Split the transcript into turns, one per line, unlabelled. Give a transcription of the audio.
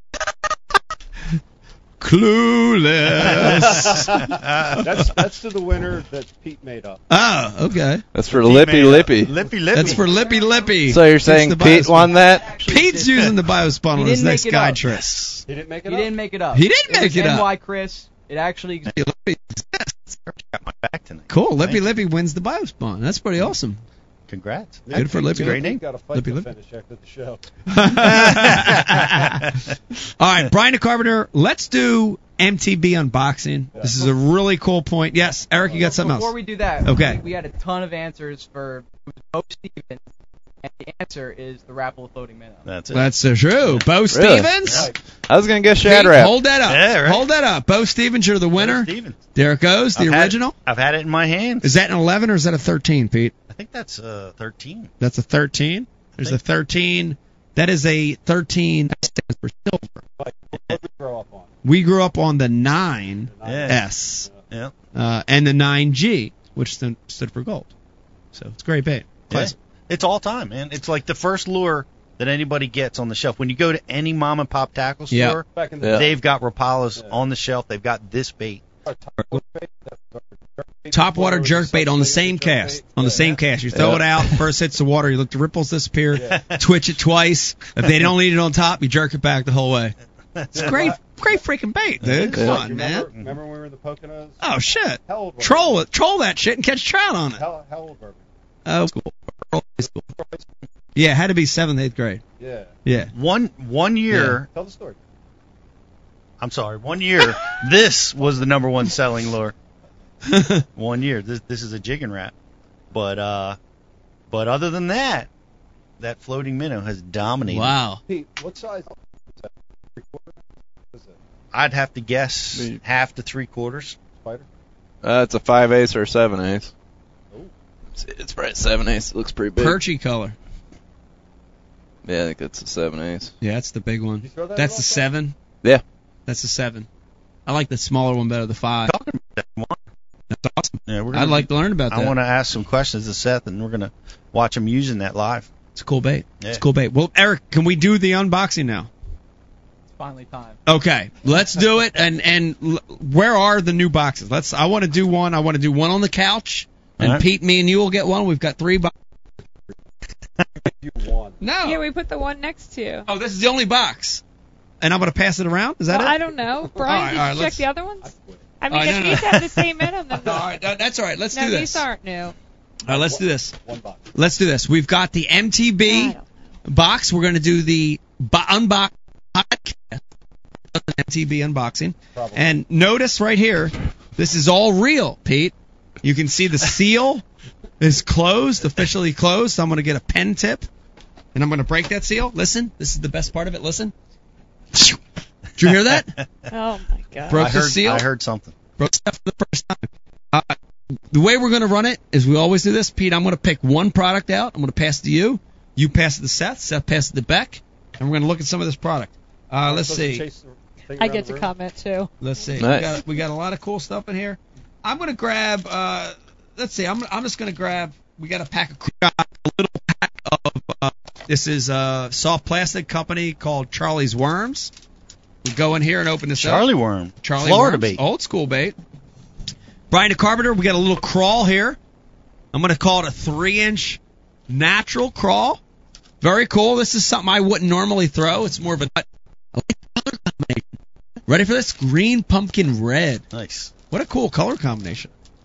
clueless.
that's that's to the winner that Pete made up.
oh, okay.
That's for Lippy Lippy.
Lippy Lippy.
That's for Lippy Lippy.
So you're
It's the
saying
bio
Pete
spawn.
won that?
Pete's using the bio spawn
He
on his
didn't
next
make it
guide
up.
trip.
He didn't make
He
it up.
didn't make it up.
He didn't
was
make it up.
NY Chris. It actually exists.
Lippy Lippy exists.
Got my back tonight.
Cool. Lippy
Thanks.
Lippy wins the bio spawn. That's pretty awesome.
Congrats.
Good for Lippy.
Great name.
Got a fight
Lippy
to
Lippy.
finish after the show.
All right, Brian DeCarpenter, let's do MTB unboxing. This is a really cool point. Yes, Eric, you got something
Before
else.
we do that,
Okay.
we, we had a ton of answers for Bo Stevens, and the answer is the Rapala floating minnow.
That's it.
That's so true. Bo Stevens.
I was gonna guess
Pete,
Shad Rap.
hold that up.
Yeah, right.
Hold that up. Bo Stevens, you're the winner.
Stevens.
There it goes, the
I've had-
original.
I've had it in my hands.
Is that an 11 or is that a 13, Pete?
I think that's uh, 13.
That's a 13. There's a 13. That is a 13. That stands for silver. We grew up on the 9S
Yeah.
uh, and the 9G, which st- stood for gold. So it's a great bait.
Yeah. It's all time, man. It's like the first lure that anybody gets on the shelf. When you go to any mom and pop tackle
Yeah.
store,
Back in the- Yeah.
they've got Rapalas on the shelf. They've got this bait.
Topwater jerkbait on the same cast. On the same cast. You throw
Yeah.
it out, first hits the water, you let the ripples disappear, twitch it twice. If they don't need it on top, you jerk it back the whole way. It's great, great freaking bait, dude. Come
Yeah.
on, man.
Remember,
Mm-hmm.
remember when we were in the Poconos?
Oh shit!
How old were
Troll it, troll that shit, and catch trout on
we?
it.
How, how old were we?
Oh, school. Early school. Yeah, it had to be seventh, eighth grade.
Yeah.
Yeah.
One one year,
Tell the story.
I'm sorry, one year, this was the number one selling lure. one year, this this is a jigging rat, but uh, but other than that, that floating minnow has dominated.
Pete, what size? is that?
I'd have to guess half to three quarters.
Spider.
Uh, it's a five eighths or a seven eighths. It's, it's probably seven eighths. It looks pretty big.
Perchy color.
Yeah, I think that's a seven eighths.
Yeah, that's the big one.
that
That's the seven.
Yeah.
That's the seven. I like the smaller one better, the five. That's awesome.
Yeah, we're
I'd like to learn about that.
I want to ask some questions to Seth, and we're gonna watch him using that live.
It's a cool bait.
Yeah.
It's a cool bait. Well, Eric, can we do the unboxing now?
It's finally time.
Okay, let's do it. And and l- where are the new boxes? Let's. I want to do one. I want to do one on the couch. And
All right.
Pete, me, and you will get one. We've got three boxes.
You won.
No.
Yeah, we put the one next to you.
Oh, this is the only box. And I'm gonna pass it around. Is that
well,
it?
I don't know.
All
Brian, did
right,
you
all right,
check
let's-
the other ones? I mean,
Oh,
they
no, no.
each have the same in 'em, then
all right, that- that's all right. Let's
no,
do
these
this.
aren't new.
All right, let's do this.
One box.
Let's do this. We've got the MTB box. We're going to do the bo- unbox podcast, MTB unboxing.
Probably.
And notice right here, this is all real, Pete. You can see the seal is closed, officially closed. So I'm going to get a pen tip, and I'm going to break that seal. Listen, this is the best part of it. Listen. Did you hear that?
Oh my god.
Broke
I
the
heard,
seal?
I heard something.
Broke stuff for the first time. Uh, the way we're going to run it is we always do this, Pete. I'm going to pick one product out. I'm going to pass it to you. You pass it to Seth. Seth passes it to Beck, and we're going to look at some of this product. Uh,
Supposed
let's
to
see.
chase the thing
I
around
get
the
to
room?
comment too.
Let's see.
Nice.
We, got, we got a lot of cool stuff in here. I'm going to grab. Uh, let's see. I'm I'm just going to grab. We got a pack of a little pack of. Uh, this is a soft plastic company called Charlie's Worms. We go in here and open this up.
Charlie worm.
Charlie
Florida
Worms,
bait.
Old school bait. Brian De Carpenter, we got a little crawl here. I'm going to call it a three inch natural crawl. Very cool. This is something I wouldn't normally throw. It's more of a nut. I like the color combination. Ready for this? Green pumpkin red.
Nice.
What a cool color combination.